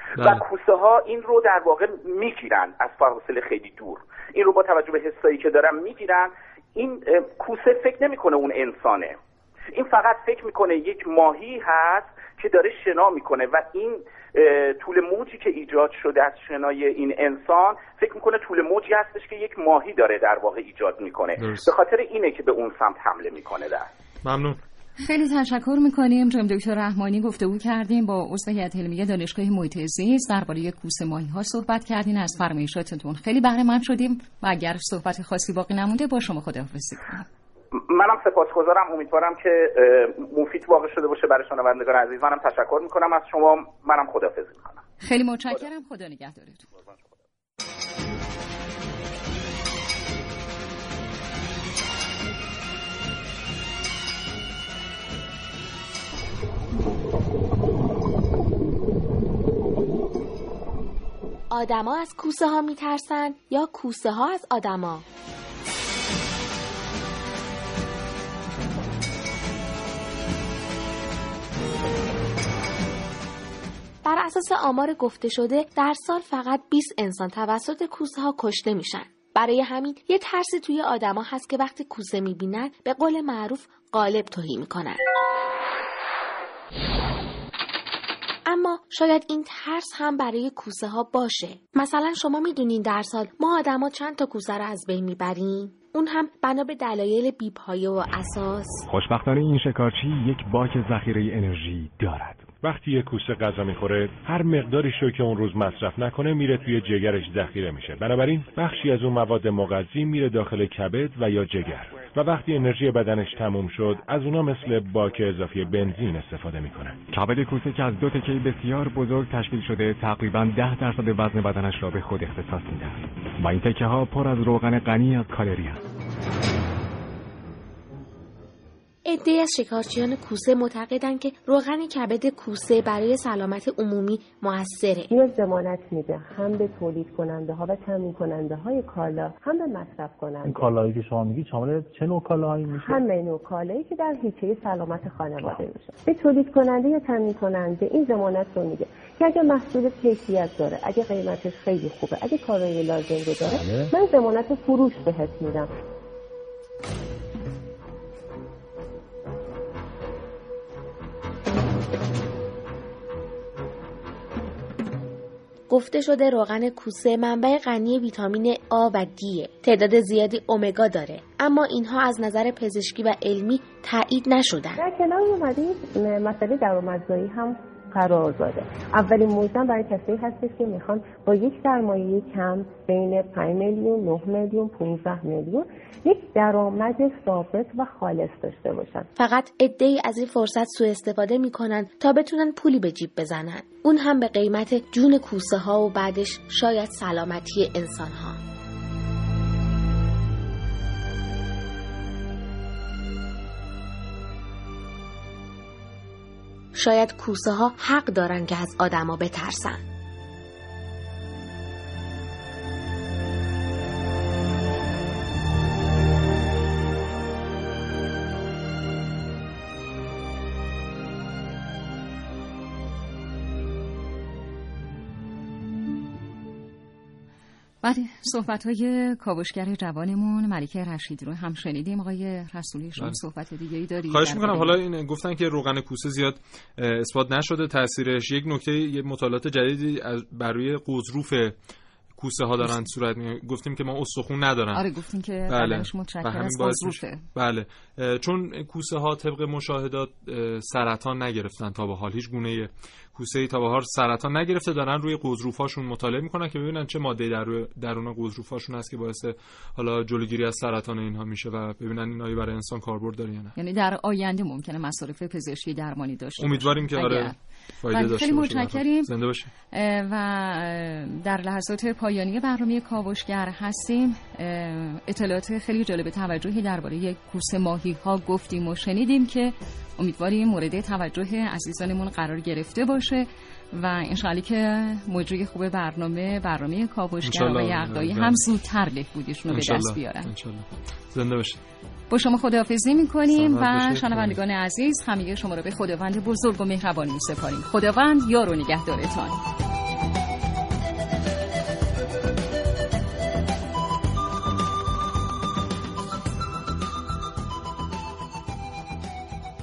و بله. کوسه ها این رو در واقع می‌گیرن از فاصله خیلی دور. این رو با توجه به حسایی که دارن می‌گیرن این کوسه فکر نمی‌کنه اون انسانه. این فقط فکر می‌کنه یک ماهی هست که داره شنا می‌کنه و این طول موجی که ایجاد شده از شنای این انسان فکر می‌کنه طول موجی هستش که یک ماهی داره در واقع ایجاد می‌کنه. به خاطر اینه که به اون سمت حمله می‌کنه در. ممنون. خیلی تشکر می‌کنیم. جناب دکتر رحمانی گفتگو کردیم با عضو هیئت علمیه دانشگاه محیط زیست درباره کوسه ماهی ها صحبت کردین. از فرمایشاتتون خیلی بهره مند شدیم و اگر صحبت خاصی باقی نمونده با شما خداحافظی کنیم منم سپاسگزارم. امیدوارم که مفید واقع شده باشه برای شنوندگان عزیز منم تشکر می‌کنم. از شما منم خداحافظی می‌کنم. خیلی متشکرم. خدا نگهدارتون. آدما از کوسه ها میترسن یا کوسه ها از آدما؟ بر اساس آمار گفته شده در سال فقط 20 انسان توسط کوسه ها کشته میشن. برای همین یه ترسی توی آدما هست که وقتی کوسه می‌بینن به قول معروف قالب توهی می‌کنن. اما شاید این ترس هم برای کوسه ها باشه. مثلا شما می‌دونین در سال ما آدما چند تا کوسه رو از بین می‌بریم؟ اون هم بنا به دلایل بیپایه و اساس. خوشبختانه این شکارچی یک باک ذخیره انرژی دارد. وقتی یه کوسه غذا می‌خوره هر مقداری رو که اون روز مصرف نکنه میره توی جگرش ذخیره میشه. بنابراین بخشی از اون مواد مغذی میره داخل کبد و یا جگر. و وقتی انرژی بدنش تموم شد از اونا مثل باک اضافی بنزین استفاده می‌کنه. کبد کوسه که از دو تکه بسیار بزرگ تشکیل شده تقریبا ده درصد وزن بدنش را به خود اختصاص می‌دهد. و این تکه ها پر از روغن غنی از کالری است عده از شکارچیان کوسه معتقدند که روغن کبد کوسه برای سلامت عمومی موثره. این ضمانت میده. هم به تولید کننده ها و تامین کننده های کالا هم به مصرف این کننده کالایی که شما میگی شامل چه نوع کالاهایی میشه؟ همه نوع کالایی که در حیطه سلامت خانواده میشه. به تولید کننده یا تامین کننده این ضمانت رو میده که اگه محصول کیفیت داره اگه قیمتش خیلی خوبه اگه کارایی لازم رو داره بله. من ضمانت فروش بهت میدم. گفته شده روغن کوسه منبع غنی ویتامین آ و دیه تعداد زیادی امگا داره. اما اینها از نظر پزشکی و علمی تایید نشدن. در کنار اومده این مسئله درآمدزایی هم قرار داده اولین موضوع برای کسایی هستش که می‌خوان با یک سرمایه کم بین 5 میلیون 9 میلیون 15 میلیون یک درآمد ثابت و خالص داشته باشن. فقط ای از این فرصت سوء استفاده می‌کنن تا بتونن پولی به جیب بزنن. اون هم به قیمت جون کوسه ها و بعدش شاید سلامتی انسان ها شاید کوسه ها حق دارن که از آدما بترسن. بله صحبت های کاوشگر جوانمون ملیکه رشیدی رو هم شنیدیم آقای رسولی شما بله. صحبت دیگه ای دارید خواهش می‌کنم حالا این گفتن که روغن کوسه زیاد اثبات نشده تاثیرش یک نکته مطالعات جدیدی از بر روی قزروف کوسه ها دارن صورت می گفتیم که ما استخون ندارن. آره گفتین که بله. متشکل از بله. چون کوسه ها طبق مشاهدات اه، سرطان نگرفتن تا به حال. هیچ گونه کوسه ای تا به حال سرطان نگرفته. دارن روی قزروف هاشون مطالعه می‌کنن که ببینن چه ماده در روی درون قزروف هاشون هست که باعث حالا جلوگیری از سرطان اینها میشه و ببینن این آیا برای انسان کاربرد داره یا نه. یعنی در آینده ممکنه مصارف پزشکی درمانی داشته امیدواریم که. آره. بله، خیلی. متشکریم. و در لحظات پایانی برنامه کاوشگر هستیم اطلاعات خیلی جالب توجهی درباره کوسه ماهی ها گفتیم و شنیدیم که امیدواریم مورد توجه عزیزانمون قرار گرفته باشه و انشالله که مجری خوب برنامه برنامه کاوشگر و یغدایی هم زودتر بهبودیشون رو به دست بیارن. زنده باشید. با شما خداحافظی می‌کنیم و شنوندگان عزیز همه شما رو به خداوند بزرگ و مهربان میسپاریم. خداوند یار و نگهدارتان.